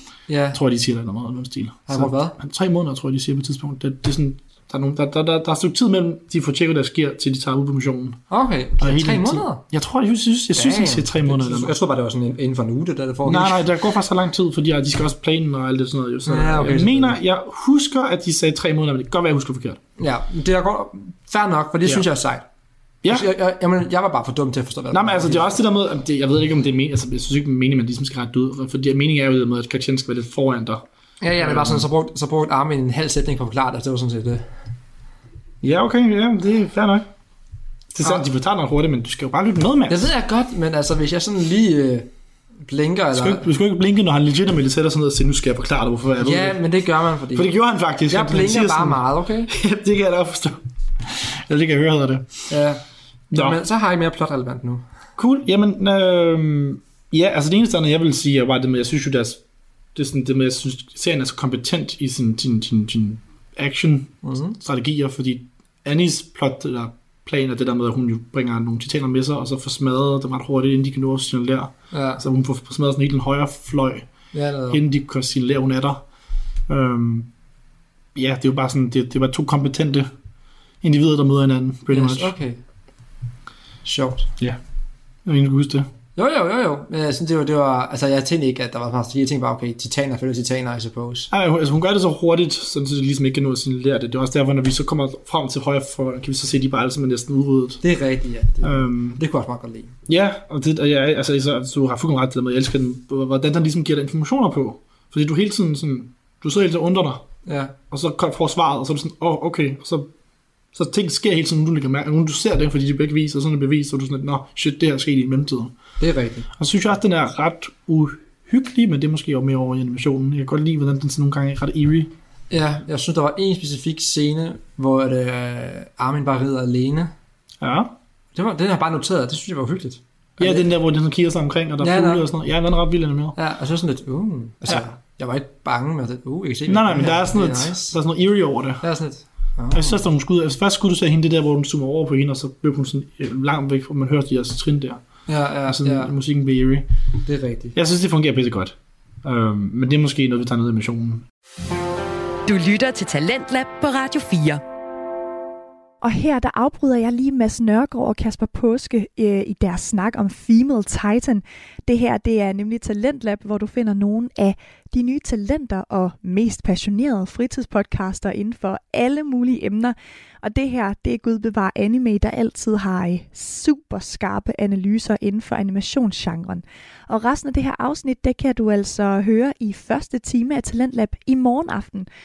Ja, Jeg tror, de siger, der er noget af den stil. Har han? Han, tre måneder, tror jeg, de siger på et tidspunkt. Det, det er sådan, der, er nogle, der, der, der, der er et stykke tid mellem, de får tjekket, hvad der sker, til de tager ud på missionen. okay. Og tre tid- måneder? Jeg tror, jeg synes, jeg synes, de siger tre måneder. Jeg, jeg tror bare, det var sådan en, inden for en uge, det der det foregik. Nej, nej, der går faktisk så lang tid, fordi de skal også plane og alt det sådan noget. Jo. Så Ja, okay, jeg mener, jeg husker, at de sagde tre måneder, men det kan godt være, jeg husker forkert. Ja, det er godt. Fair nok, for det Ja. synes jeg er sejt. Ja. Jeg, jeg, jeg, jeg, var bare for dum til at forstå, hvad Nej, men altså, det er også det der med, det, jeg ved ikke, om det er meningen, altså, jeg synes ikke, det meningen, man ligesom skal rette ud, fordi meningen er jo det med, at Katjen skal være lidt foran dig. Ja, ja, men bare sådan, så brugte, så brugte Armin en halv sætning for at forklare det, det var sådan set det. Ja, okay, ja, det er fair nok. Det er sandt, de fortager nok hurtigt, men du skal jo bare lytte med, Mads. Jeg ved jeg godt, men altså, hvis jeg sådan lige øh, blinker, Du skal, eller... ikke, du skal ikke blinke, når han legitimately sætter sig ned og siger, nu skal jeg forklare dig, hvorfor jeg ved Ja, det. men det gør man, fordi... For det gjorde han faktisk. jeg blinker bare sådan- meget, okay? det kan jeg da forstå. Eller det kan jeg høre, hedder det. Ja. Nå. Men så har jeg mere plot relevant nu. Cool. Jamen, øh, ja, altså det eneste andet, jeg vil sige, er bare det med, jeg synes jo, deres, det er sådan det med, jeg synes, serien er så kompetent i sin, sin, sin, sin action-strategier, Mhm. fordi Annies plot, eller plan er det der med, at hun jo bringer nogle titaner med sig, og så får smadret dem ret hurtigt, inden de kan nå at signalere. Ja, Så hun får smadret sådan helt den højre fløj, ja, noget. inden de kan signalere, hun er der. Øhm, ja, det er jo bare sådan, det, det var to kompetente individer, der møder hinanden, pretty Yes, much. okay. Sjovt. Jeg ved ikke, huske det. Jo, jo, jo, jo. Men jeg synes, det var, det var, altså jeg tænkte ikke, at der var faktisk, jeg tænkte bare, okay, titaner følger titaner, I suppose. Ej, hun- altså hun gør det så hurtigt, sådan så det ligesom ikke kan nå at signalere det. Det er også derfor, når vi så kommer frem til højre for, kan vi så se, at de bare alle sammen er næsten udryddet. Det er rigtigt, ja. Det, Øhm, det kunne jeg også meget godt lide. ja, og det, og ja, altså, så, du har fuldkommen ret til det med, jeg elsker den, hvordan den ligesom giver dig informationer på. Fordi du hele tiden sådan, du sidder hele tiden og undrer dig, Ja, og så får svaret, og så er du sådan, åh, oh, okay, og så, så ting sker tiden, nu du lægger mærke, nu du ser det, fordi de begge viser, sådan er bevis, og du sådan, nå, shit, det her er sket i mellemtiden. det er rigtigt. Og så synes jeg også, den er ret uhyggelig, men det er måske også mere over i animationen. Jeg kan godt lide, hvordan den sådan nogle gange er ret eerie. Ja, jeg synes, der var en specifik scene, hvor det, uh, Armin bare rider alene. Ja. Det var, den har jeg bare noteret, det synes jeg var hyggeligt. Ja, den der, hvor den sådan kigger sig omkring, og der er Ja, fugle og sådan noget. Ja, den er ret vild animeret. Ja, og så sådan lidt, uh, altså, Ja. jeg var ikke bange, men jeg tænkte, uh, jeg kan se, Nej, nej, men der er sådan det noget, der er nice. sådan noget eerie over det. Der er sådan lidt, uh, Og jeg synes, der er nogle skud. Altså, først skulle du se hende det der, hvor hun zoomer over på hende, og så løb hun sådan øh, langt væk, og man hører de her trin der. ja, ja, Og sådan, ja, musikken bliver eerie. det er rigtigt. Jeg synes, det fungerer pisse godt. Øhm, men det er måske noget, vi tager ned i missionen. Du lytter til Talentlab på Radio 4. Og her der afbryder jeg lige Mads Nørgaard og Kasper Påske øh, i deres snak om Female Titan. Det her det er nemlig Talentlab, hvor du finder nogle af De nye talenter og mest passionerede fritidspodcaster inden for alle mulige emner. Og det her, det er Gud bevar anime, der altid har øh, super skarpe analyser inden for animationsgenren. Og resten af det her afsnit, det kan du altså høre i første time af Talentlab i morgen aften.